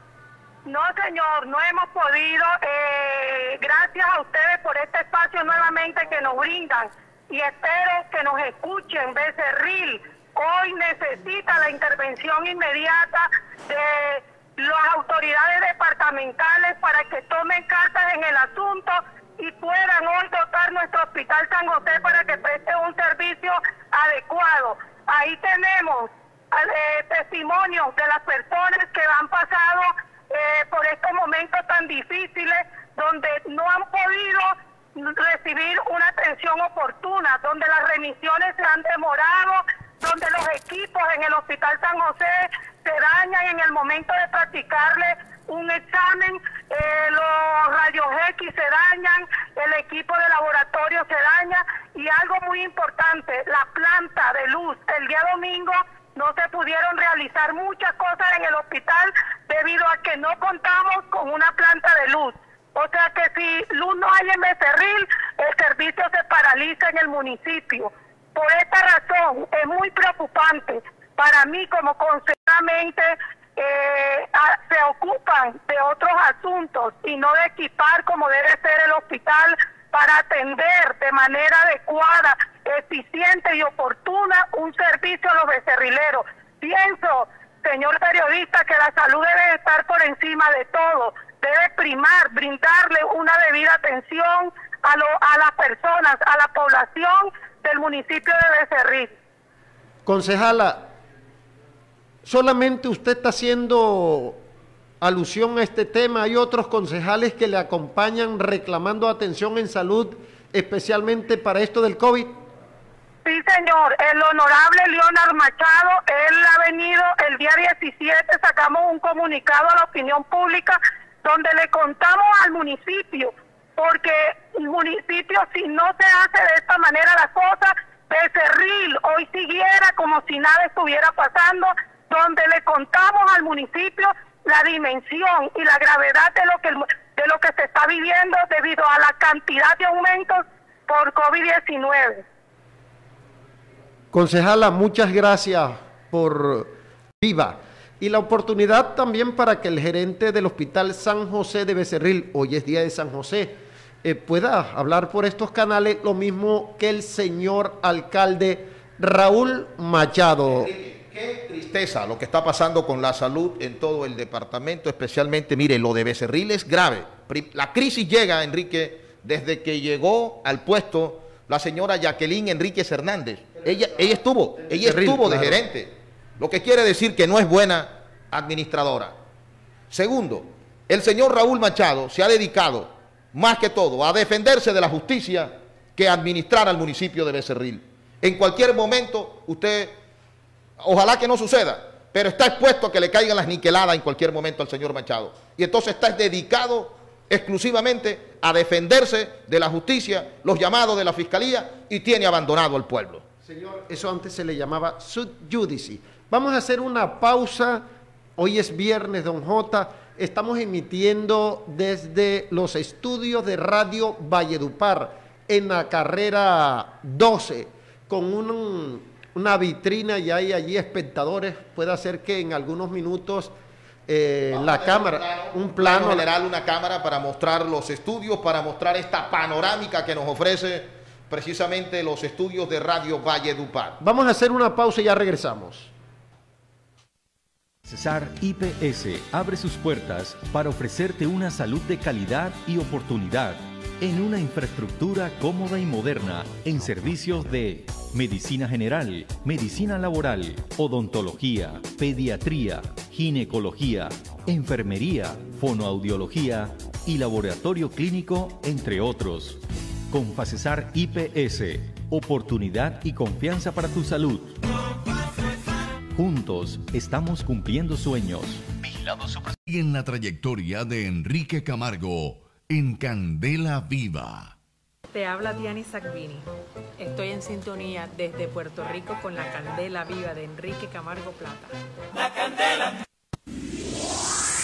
No, señor, no hemos podido. Eh, gracias a ustedes por este espacio nuevamente que nos brindan y espero que nos escuchen. Becerril hoy necesita la intervención inmediata de las autoridades departamentales para que tomen cartas en el asunto y puedan hoy dotar nuestro Hospital San José para que preste un servicio adecuado. Ahí tenemos eh, testimonios de las personas que han pasado eh, por estos momentos tan difíciles donde no han podido recibir una atención oportuna, donde las remisiones se han demorado, donde los equipos en el Hospital San José se dañan en el momento de practicarle un examen, eh, los rayos X se dañan, el equipo de laboratorio se daña y algo muy importante, la planta de luz. El día domingo no se pudieron realizar muchas cosas en el hospital debido a que no contamos con una planta de luz. O sea que si luz no hay en Becerril, el servicio se paraliza en el municipio. Por esta razón es muy preocupante para mí como consejamente eh, se ocupan de otros asuntos y no de equipar como debe ser el hospital para atender de manera adecuada, eficiente y oportuna un servicio a los becerrileros. Pienso, señor periodista, que la salud debe estar por encima de todo, debe primar, brindarle una debida atención a, lo, a las personas, a la población del municipio de Becerril. Concejala, solamente usted está haciendo alusión a este tema. Hay otros concejales que le acompañan reclamando atención en salud, especialmente para esto del COVID. Sí, señor. El honorable Leonard Machado, él ha venido el día 17, sacamos un comunicado a la opinión pública donde le contamos al municipio, porque el municipio, si no se hace de esta manera las cosas, Becerril hoy siguiera como si nada estuviera pasando, donde le contamos al municipio la dimensión y la gravedad de lo que de lo que se está viviendo debido a la cantidad de aumentos por COVID-19. Concejala, muchas gracias por viva y la oportunidad también para que el gerente del Hospital San José de Becerril, hoy es día de San José, eh, pueda hablar por estos canales lo mismo que el señor alcalde Raúl Machado. Qué tristeza lo que está pasando con la salud en todo el departamento, especialmente, mire, lo de Becerril es grave. La crisis llega, Enrique, desde que llegó al puesto la señora Jacqueline Enríquez Hernández. Ella, ella estuvo, ella estuvo de gerente, lo que quiere decir que no es buena administradora. Segundo, el señor Raúl Machado se ha dedicado más que todo a defenderse de la justicia que administrar al municipio de Becerril. En cualquier momento usted Ojalá que no suceda, pero está expuesto a que le caigan las niqueladas en cualquier momento al señor Machado. Y entonces está dedicado exclusivamente a defenderse de la justicia, los llamados de la fiscalía y tiene abandonado al pueblo. Señor, eso antes se le llamaba sub judice. Vamos a hacer una pausa. Hoy es viernes, don J. Estamos emitiendo desde los estudios de Radio Valledupar en la carrera 12 con un- una vitrina y hay allí espectadores. Puede hacer que en algunos minutos eh, la cámara, un plano general, una cámara para mostrar los estudios, para mostrar esta panorámica que nos ofrece precisamente los estudios de Radio Valledupar. Vamos a hacer una pausa y ya regresamos. Cesar IPS abre sus puertas para ofrecerte una salud de calidad y oportunidad en una infraestructura cómoda y moderna en servicios de medicina general, medicina laboral, odontología, pediatría, ginecología, enfermería, fonoaudiología y laboratorio clínico, entre otros. Con Facesar IPS, oportunidad y confianza para tu salud. Juntos estamos cumpliendo sueños. Siguen la trayectoria de Enrique Camargo en Candela Viva. Te habla Diani Sagvini. Estoy en sintonía desde Puerto Rico con la candela viva de Enrique Camargo Plata. La candela.